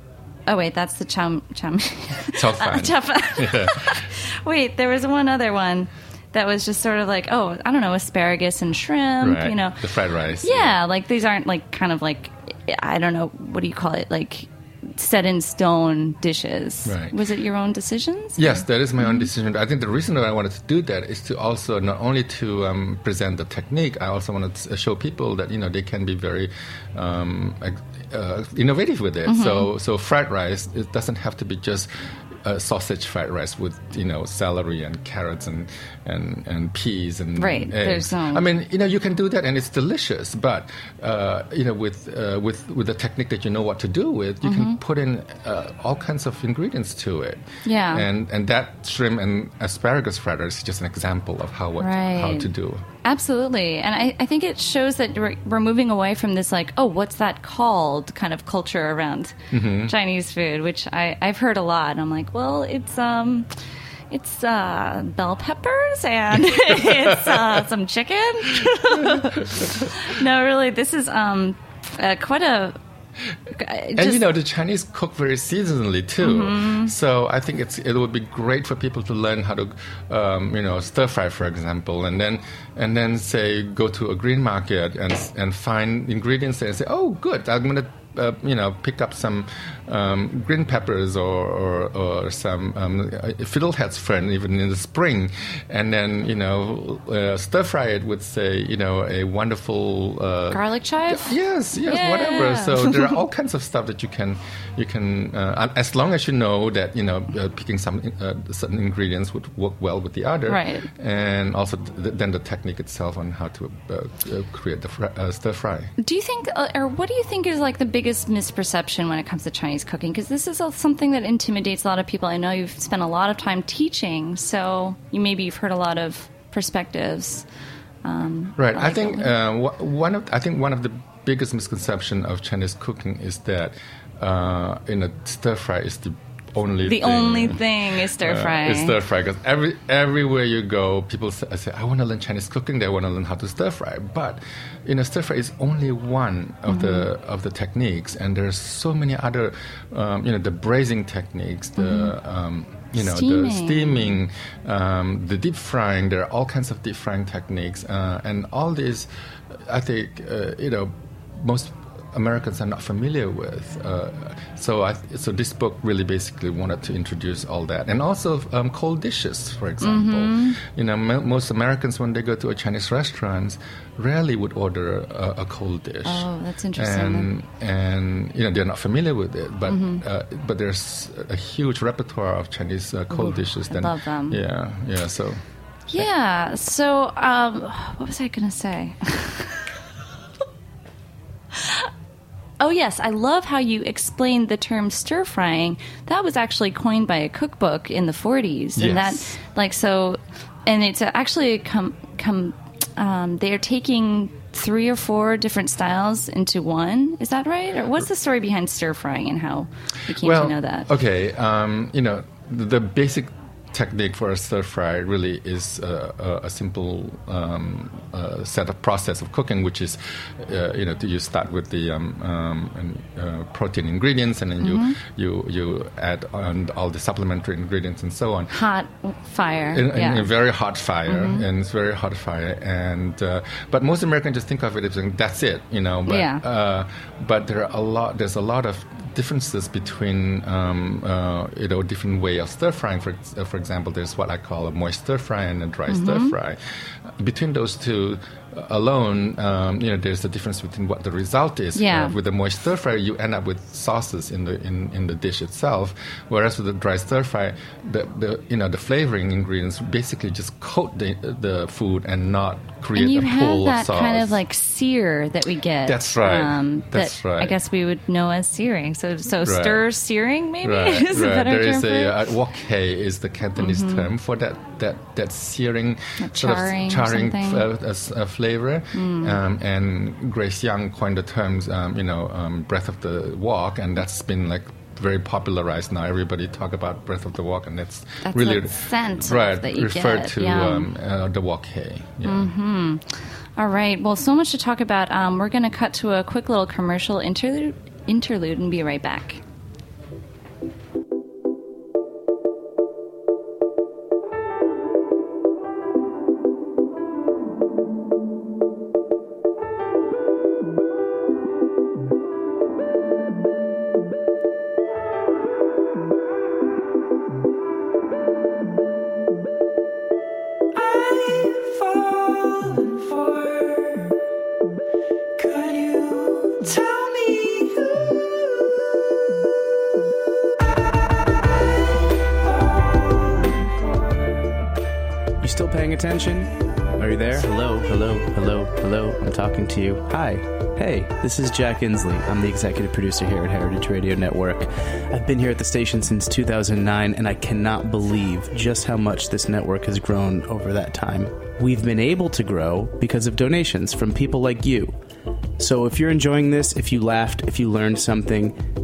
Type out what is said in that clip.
oh wait, that's the chum chum Tough fan. tough. Wait, there was one other one that was just sort of like, oh, I don't know, asparagus and shrimp, right. you know. the fried rice. Yeah, like these aren't like kind of like I don't know, what do you call it? Like set in stone dishes. Right. Was it your own decisions? Yes, that is my Mm-hmm. own decision. I think the reason that I wanted to do that is to also not only to um, present the technique, I also wanted to show people that you know they can be very um, uh, innovative with it. Mm-hmm. So, so fried rice it doesn't have to be just uh, sausage fried rice with you know celery and carrots and and, and peas and Right, eggs. there's no- I mean, you know, you can do that and it's delicious. But uh, you know, with uh, with with the technique that you know what to do with, you can put in uh, all kinds of ingredients to it. Mm-hmm. Yeah. And and that shrimp and asparagus fried rice is just an example of how what how to do. Absolutely. And I, I think it shows that we're, we're moving away from this, like, oh, what's that called kind of culture around Mm-hmm. Chinese food, which I, I've heard a lot. I'm like, well, it's, um, it's uh, bell peppers and it's uh, some chicken. no, really, this is um, uh, quite a. And just- you know the Chinese cook very seasonally too, Mm-hmm. so I think it's it would be great for people to learn how to, um, you know, stir fry, for example, and then and then say go to a green market and and find ingredients there and say, oh, good, I'm gonna. Uh, you know, pick up some um, green peppers or, or, or some um, fiddlehead's friend even in the spring, and then you know uh, stir fry it with say you know a wonderful uh, Garlic chive? Yes, yes, Yeah. whatever. So there are all kinds of stuff that you can, you can, uh, as long as you know that you know uh, picking some uh, certain ingredients would work well with the other, Right. And also th- then the technique itself on how to create the fr- uh, stir fry. Do you think, uh, or what do you think is like the biggest misperception when it comes to Chinese cooking? Because this is a- something that intimidates a lot of people. I know you've spent a lot of time teaching, so you maybe you've heard a lot of perspectives. Um, Right. I think uh, one of I think one of the biggest misconception of Chinese cooking is that uh, in a stir fry is the only the thing. only thing is stir Uh, fry. it's stir fry because every everywhere you go, people say, I want to learn Chinese cooking. They want to learn how to stir fry, but you know, stir fry is only one of the Mm-hmm. of the techniques, and there's so many other, um, you know, the braising techniques, the um, you know, the Mm-hmm. Steaming. steaming, um, the deep frying. There are all kinds of deep frying techniques, uh, and all these, I think, uh, you know, most Americans are not familiar with. Uh, so, I, so this book really basically wanted to introduce all that, and also um, cold dishes, for example. Mm-hmm. You know, m- most Americans when they go to a Chinese restaurant, rarely would order a, a cold dish. Oh, that's interesting. And and you know they're not familiar with it, but Mm-hmm. uh, but there's a huge repertoire of Chinese uh, cold dishes. Then love them. Yeah, yeah. So Yeah. So, um, what was I going to say? oh, yes. I love how you explained the term stir frying. That was actually coined by a cookbook in the 40s. And that, like, so, and it's actually come, come, um, they're taking three or four different styles into one. Is that right? Or what's the story behind stir frying and how you came well, to know that? okay. Um, you know, the basic technique for a stir fry really is uh, a, a simple um, uh, set of process of cooking, which is, uh, you know, you start with the um, um, and, uh, protein ingredients, and then Mm-hmm. you you you add on all the supplementary ingredients and so on. Hot fire. in, in a very hot fire, Mm-hmm. and it's very hot fire, and uh, but most Americans just think of it as saying, that's it, you know. But Yeah. uh, but there are a lot. There's a lot of differences between um, uh, you know different way of stir frying. For for example, there's what I call a moist stir fry and a dry stir Mm-hmm. fry. Between those two. Uh, Alone, um, you know, there's a difference between what the result is. Yeah. Uh, with the moist stir fry, you end up with sauces in the in, in the dish itself, whereas with the dry stir fry, the, the you know the flavoring ingredients basically just coat the the food and not create and you a have pool that of sauce. kind of like sear that we get. um, That's right. That's that right. I guess we would know as searing. So, so Right. stir searing, maybe Right, is a better There term is for a uh, wok hei is the Cantonese term for that that that searing That sort charring of charring something. F- uh, flavor. Um, and Grace Young coined the terms, um, you know, um, breath of the wok, and that's been like very popularized now. Everybody talk about breath of the wok, and that's, That's really scent right that you referred get, to yeah. um, uh, the wok hei. Yeah. All right. Well, so much to talk about. Um, we're going to cut to a quick little commercial interlude, interlude and be right back. Attention? Are you there? Hello, hello, hello, hello. I'm talking to you. Hi. Hey, this is Jack Inslee. I'm the executive producer here at Heritage Radio Network. I've been here at the station since 2009, and I cannot believe just how much this network has grown over that time. We've been able to grow because of donations from people like you. So if you're enjoying this, if you laughed, if you learned something,